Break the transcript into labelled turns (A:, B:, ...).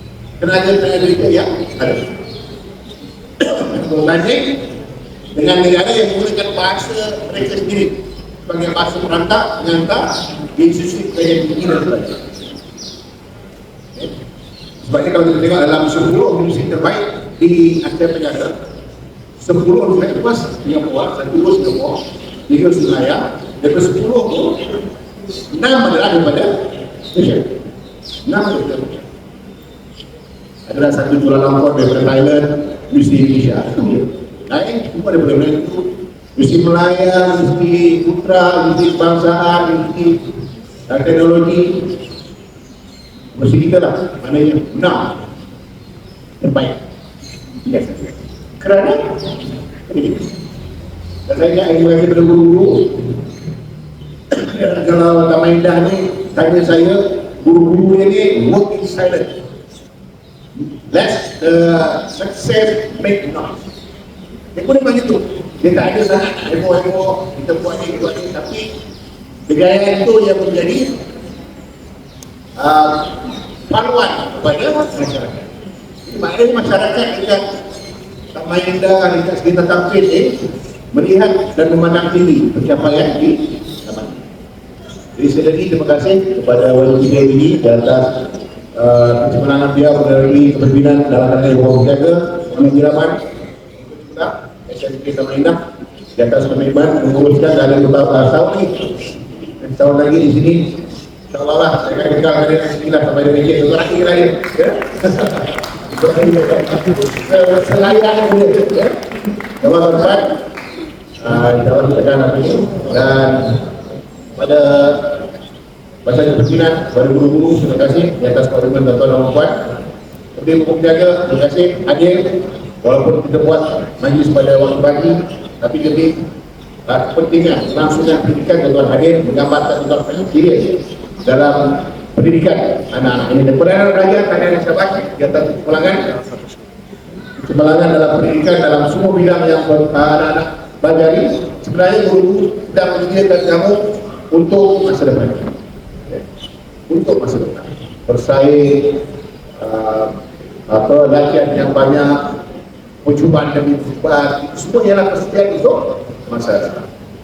A: tenaga-tenaga kita yang ada berbanding dengan negara yang menggunakan bahasa mereka sendiri sebagai bahasa perantah mengantar institusi pendidikan tinggi dan sebagainya. Sebabnya kalau kita tengok dalam 10 universiti terbaik di Asia Tenggara, 10 universiti itu Singapura, satu Singapura, tiga Sunaya, daripada 10 itu, 6 adalah daripada Malaysia. 6 daripada Malaysia. Adalah satu Kuala Lumpur daripada Thailand. Itu dia. Lain semua daripada Malaysia itu Mesti Melayan, mesti Putra, mesti Kebangsaan, mesti Teknologi Mesti kita lah, maknanya benar Terbaik yes. Kerana. Dan saya ingat bagi pada guru-guru Kalau Taman Indah ni Tanya saya Guru-guru ni work in silence Let the success make noise Dia pun memang itu dia tak ada sangat heboh-heboh kita buat ni buat ni. Tapi kegayaan itu yang menjadi uh, paluan kepada masyarakat. Jadi, maknanya masyarakat dengan Taman Indah dekat sekitar tampil ni melihat dan memandang tinggi pencapaian di jadi sekali lagi terima kasih kepada Wali Tiga ini di atas uh, kemenangan dia melalui kepimpinan dalam rangka yang berjaga pengiraman kita SMP Taman Indah di atas komitmen menguruskan dari beberapa tahun ni tahun lagi di sini insyaAllah lah saya akan dekat dari sini lah sampai dari Malaysia untuk lagi lahir ya? Selayan dia ya? Terima kasih insyaAllah kita akan ini dan Masa kepimpinan pada guru-guru terima kasih. Di atas tuan-tuan dan puan Kemudian hukum jaga terima kasih. Hadir walaupun kita buat majlis pada waktu pagi tapi lebih uh, kepentingan langsungan pendidikan tuan-tuan hadir menggambarkan tuan-tuan serius dalam pendidikan anak-anak. Ini dan perdana belajar kalian sahabat di atas kemalangan kemalangan dalam pendidikan dalam semua bidang yang anak-anak pelajari sebenarnya guru sedang menyediakan kamu untuk masa depan. Untuk masa depan bersaing uh, apa latihan yang banyak percubaan demi percubaan semua ialah persediaan untuk masyarakat